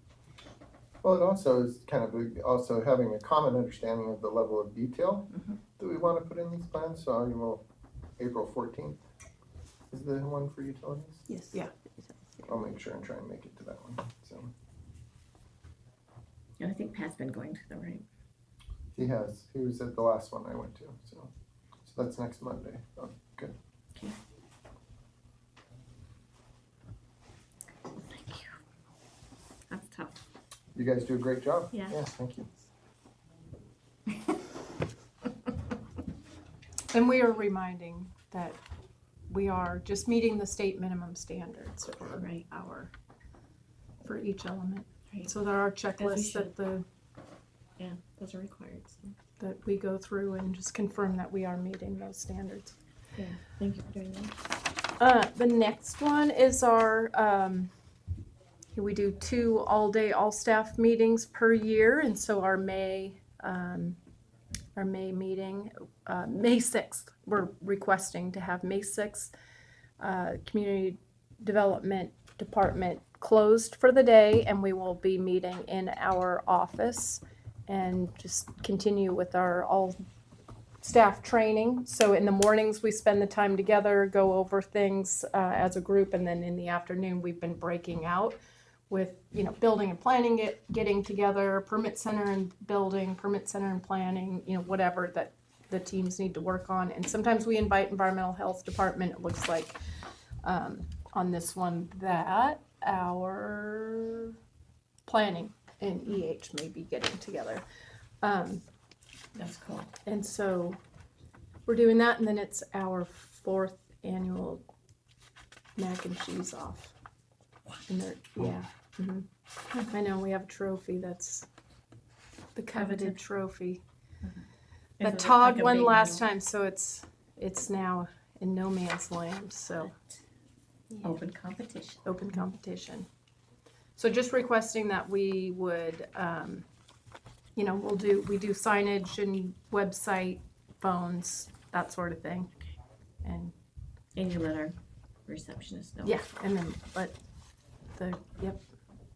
Well, it also is kind of a- also having a common understanding of the level of detail Mhm. that we want to put in these plans, so I will, April fourteenth is the one for utilities. Yes. Yeah. I'll make sure and try and make it to that one, so. And I think Pat's been going to the right. He has, he was at the last one I went to, so, so that's next Monday. Oh, Good. Thank you. That's tough. You guys do a great job. Yeah. Yeah, thank you. And we are reminding that we are just meeting the state minimum standards for Right. our, for each element. Right. So there are As we checklists should. that the, Yeah, those are required. So. that we go through and just confirm that we are meeting those standards. Thank you for doing that. Uh, the next one is our, um, we do two all-day, all-staff meetings per year, and so our May, um, our May meeting, uh, May sixth, we're requesting to have May sixth, uh, Community Development Department closed for the day, and we will be meeting in our office and just continue with our all staff training. So in the mornings, we spend the time together, go over things uh, as a group, and then in the afternoon, we've been breaking out with, you know, building and planning it, getting together, permit center and building, permit center and planning, you know, whatever that the teams need to work on. And sometimes we invite environmental health department, it looks like, um, on this one, that our planning and EH may be getting together. Um, That's cool. and so we're doing that, and then it's our fourth annual mac and cheese off. And they're, yeah. mhm. I know, we have a trophy that's the coveted Coveted. trophy. Is That it Todd like a won big last meal? time, so it's, it's now in no man's land, so Oh, Open competition. open competition. So just requesting that we would, um, you know, we'll do, we do signage and website, phones, that sort of thing. And, And you let our receptionist know. yeah, and then let the, yep,